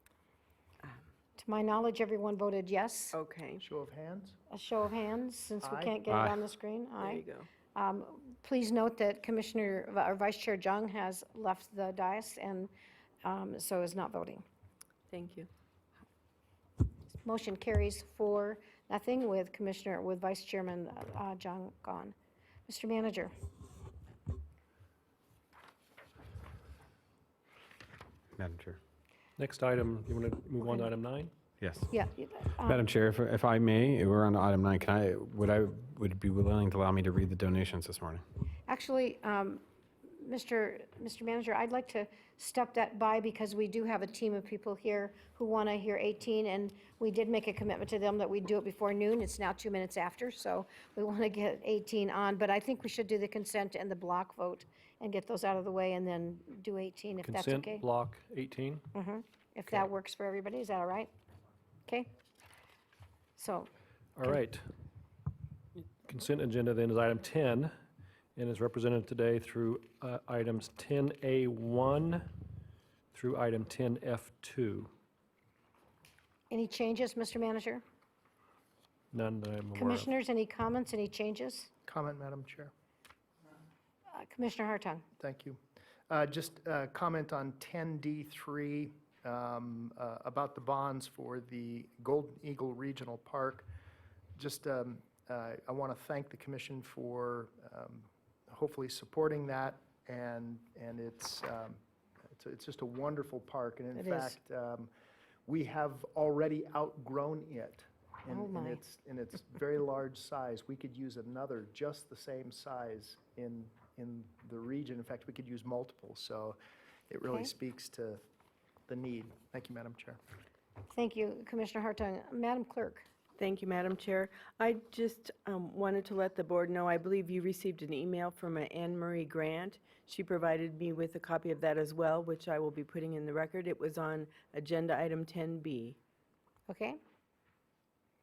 To my knowledge, everyone voted yes. okay, Show of hands? A show of hands, since we Aye. can't get Aye. it on the screen. there you Aye. go. Um, Please note that Commissioner, uh, or Vice Chair Jung has left the dais and um, so is not voting. Thank you. Motion carries four, nothing with Commissioner, with Vice Chairman uh, Jung gone. Mr. Manager, Madam Chair. Next item, you want to move on to item nine? Yes. yeah. you- uh, Madam Chair, if, if I may, we're on to item nine. Can I, would I, would it be willing to allow me to read the donations this morning? Actually, um, Mr. Mr. Manager, I'd like to step that by because we do have a team of people here who want to hear 18, and we did make a commitment to them that we'd do it before noon. It's now two minutes after, so we want to get 18 on, but I think we should do the consent and the block vote and get those out of the way and then do 18 if that's okay. Consent block 18. If that works for everybody, is that all right? Okay? So, All right. Consent agenda then is item 10, and is represented today through uh, items 10A1 through item 10F2. any changes, Mr. Manager? None that I'm aware of. Commissioners, any comments, any changes? Comment, Madam Chair. Uh, Commissioner Hartung? Thank you. Uh, Just uh comment on 10D3 um, uh, about the bonds for the Golden Eagle Regional Park. Just, um, uh, I want to thank the commission for um, hopefully supporting that, and, and it's, um, it's- it's just a wonderful park. And It in is. fact, um, we have already outgrown it in- Oh, my. in its, in its very large size. We could use another just the same size in, in the region. In fact, we could use multiple, so it Okay. really speaks to the need. Thank you, Madam Chair. Thank you, Commissioner Hartung. Madam Clerk, Thank you, Madam Chair. I just um, wanted to let the board know, I believe you received an email from a Anne Marie Grant. She provided me with a copy of that as well, which I will be putting in the record. It was on Agenda Item 10B. okay?